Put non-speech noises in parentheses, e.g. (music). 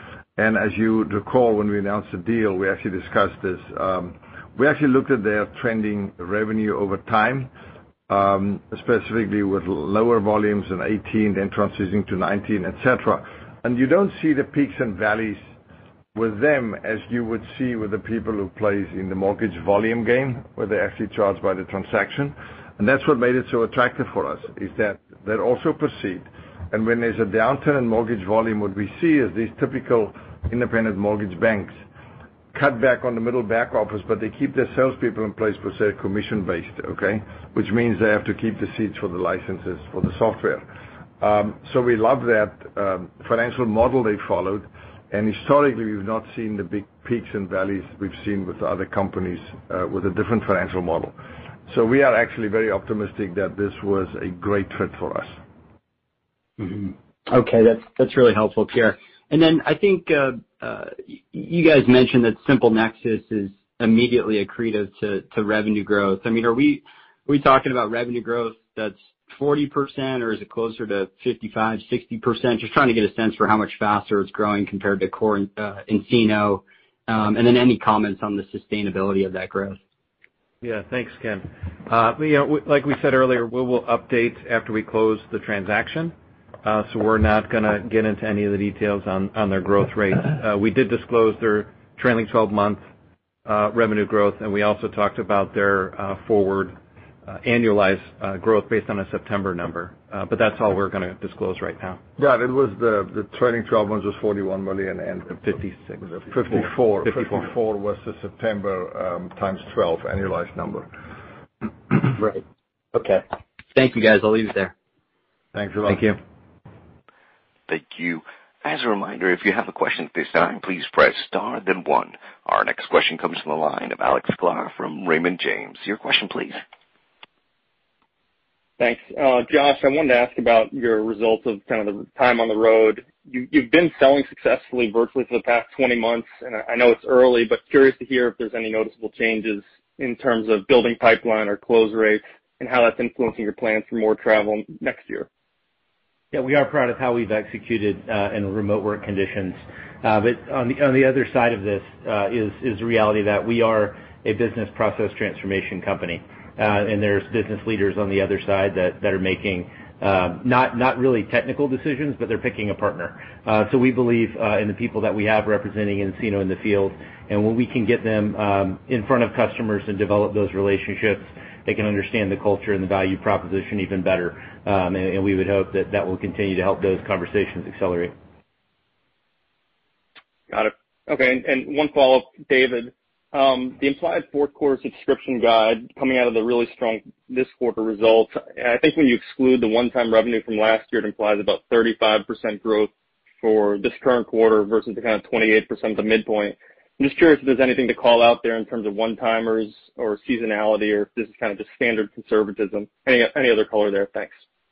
And as you recall, when we announced the deal, we actually discussed this. Um, we actually looked at their trending revenue over time, specifically with lower volumes in 2018, then transitioning to 2019, et cetera. And you don't see the peaks and valleys with them as you would see with the people who plays in the mortgage volume game, where they actually charge by the transaction. And that's what made it so attractive for us, is that they're also per seat. When there's a downturn in mortgage volume, what we see is these typical independent mortgage banks cut back on the middle back office, but they keep their salespeople in place because they're commission-based, okay? Which means they have to keep the seats for the licenses for the software. Um so we love that financial model they followed. And historically, we've not seen the big peaks and valleys we've seen with other companies uh, with a different financial model. So we are actually very optimistic that this was a great fit for us. Mm-hmm. Okay. That's really helpful, Pierre. And then I think uh, uh, you guys mentioned that SimpleNexus is immediately accretive to revenue growth. I mean are we are we talking about revenue growth that's 40%, or is it closer to 55%, 60%? Just trying to get a sense for how much faster it's growing compared to core uh, nCino. Um, any comments on the sustainability of that growth? Yeah. Thanks, Ken. Uh, like we said earlier, we will update after we close the transaction. Uh so we're not going to get into any of the details on their growth rates. Uh, we did disclose their trailing 12-month revenue growth, and we also talked about their forward Uh, annualized uh, growth based on a September number. Uh, but that's all we're going to disclose right now. Yeah, that was the trailing 12 months was $41 million. 56. 54. 54. 54 was the September um, times 12 annualized number. (clears throat) Right. Okay. Thank you, guys. I'll leave it there. Thanks a lot. Thank you. Thank you. As a reminder, if you have a question at this time, please press star then one. Our next question comes from the line of Alex Sklar from Raymond James. Your question, please. Thanks. Uh Josh, I wanted to ask about your results of kind of the time on the road. You've been selling successfully virtually for the past 20 months, and I know it's early, but curious to hear if there's any noticeable changes in terms of building pipeline or close rates and how that's influencing your plans for more travel next year. Yeah, we are proud of how we've executed uh in remote work conditions. Uh but on the on the other side of this uh is is the reality that we are a business process transformation company. And there's business leaders on the other side that are making um not not really technical decisions, but they're picking a partner. Uh so we believe in the people that we have representing nCino in the field, and when we can get them in front of customers and develop those relationships, they can understand the culture and the value proposition even better. Um and we would hope that that will continue to help those conversations accelerate. Got it. Okay. And one follow-up, David. Um, the implied fourth quarter subscription guide coming out of the really strong this quarter results, I think when you exclude the one-time revenue from last year, it implies about 35% growth for this current quarter versus the kind of 28% at the midpoint. I'm just curious if there's anything to call out there in terms of one-timers or seasonality, or if this is kind of just standard conservatism. Any other color there? Thanks.